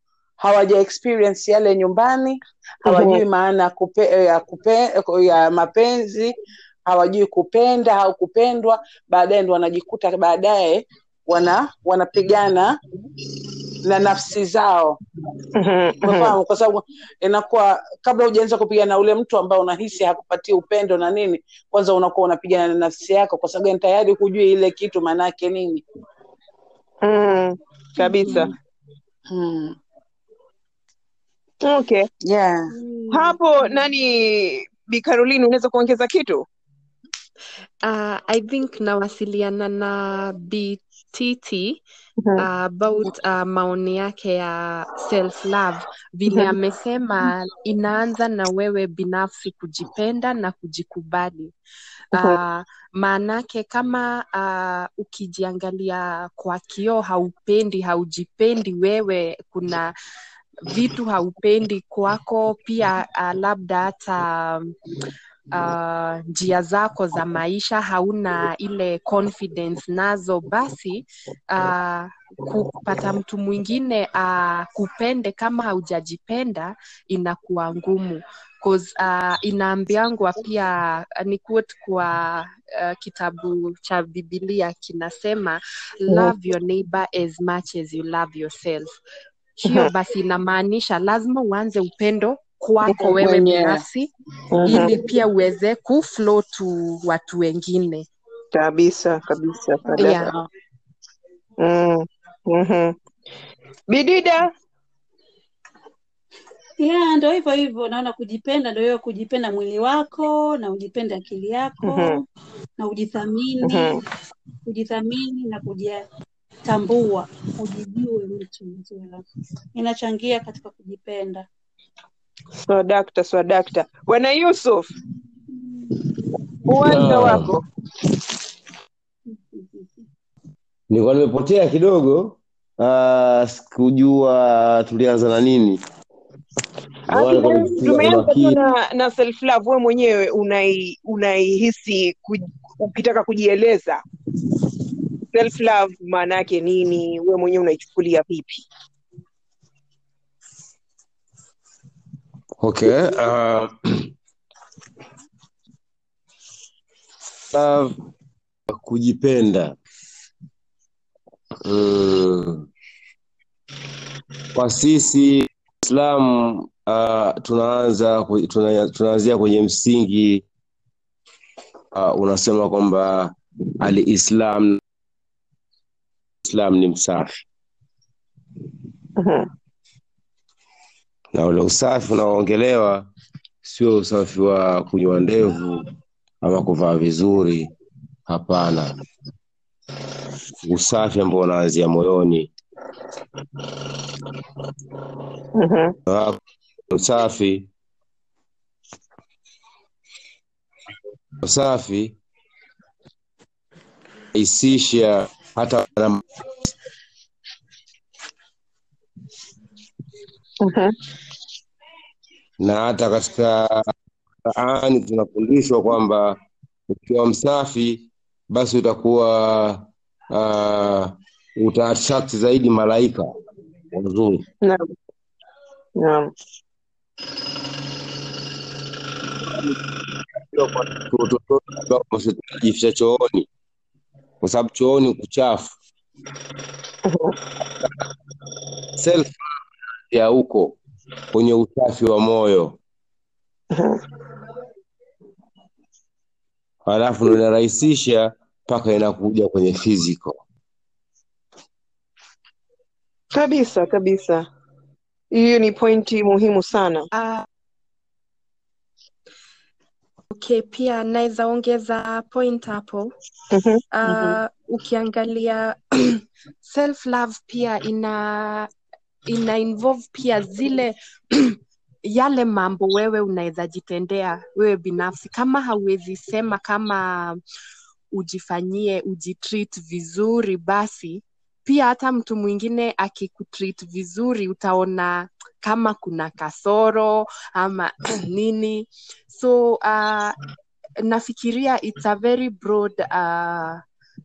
hawaja experience yale nyumbani hawajui maana ya kupe, ya, kupe, ya mapenzi hawajui kupenda au kupendwa baadaye ndo wanajikuta baadaye wana wanapigana na nafsi zao Mhm. Mhm. kwa sababu inakuwa kabla hujaanza kupigana na ule mtu ambao unahisi hakupatia upendo na nini kwanza unakuwa unapigana na nafsi yako kwa sababu gani tayari hujui ile kitu maana yake nini Mm, kabisa. mm. Okay. yeah. Hapo nani Bi Caroline unaweza kuongeza kitu? Uh, I think nawasiliana na Mhm. uh, about uh, maoni yake ya self love vile Mhm. amesema inaanza na wewe binafsi kujipenda na kujikubali Mhm. uh, maanake kama uh, ukijiangalia kwa kioo haupendi haujipendi wewe kuna vitu haupendi kwako pia uh, labda hata uh, njia zako za maisha hauna ile confidence nazo basi uh, kupata mtu mwingine uh, kupende kama haujajipenda inakuwa ngumu. 'Cause, uh, inaambiangwa pia ni quote kwa uh, kitabu cha bibilia kinasema love your neighbor as much as you love yourself. Hiyo basi inamaanisha lazima uanze upendo kwako wewe binafsi mm-hmm. ili pia uweze kuflow tu watu wengine Kabisa, kabisa. Sadaka. yeah. mm-hmm. Bidida. yeah, ndo hivyo hivyo naona kujipenda ndo hiyo kujipenda mwili wako na ujipende akili yako Mhm. na ujithamini Mhm. kujithamini na kujitambua ujijue mtu mzima inachangia katika kujipenda Swadakta, swadakta. Bwana Yusuf, uwanja Ah. wako. Nilikuwa nimepotea kidogo, uh, sikujua tulianza na nini. Ah, tumeanza tu na, na self love. Wewe mwenyewe unai unaihisi kuj- ukitaka kujieleza self love maana yake nini? Wewe mwenyewe unaichukulia vipi? Okay. Uh, kujipenda. Mm, kwa sisi Islam uh, tunaanza tuna, tunaanzia kwenye msingi uh, unasema kwamba alislam Islam ni msafi Mhm. Na ule usafi unaoongelewa sio usafi wa kunywa ndevu ama kuvaa vizuri. Hapana, usafi ambao unaanzia moyoni. Mhm. Na Usafi usafi isisha hata Mhm. Na hata katika Qur'ani tunafundishwa kwamba ukiwa msafi basi utakuwa uh, utaattract zaidi malaika wazuri. Naam. Naam. Jificha chooni kwa sababu chooni ni kuchafu. Self ya huko kwenye usafi wa moyo, halafu ndo inarahisisha mpaka inakuja kwenye fiziko Kabisa kabisa, hiyo ni pointi muhimu sana. uh, okay, pia naweza ongeza point hapo. uh, ukiangalia self love pia ina ina involve pia zile yale mambo wewe unaweza jitendea wewe binafsi, kama hauwezi sema kama ujifanyie ujitreat vizuri, basi pia hata mtu mwingine akikutreat vizuri utaona kama kuna kasoro ama nini. So uh, nafikiria it's a very broad uh,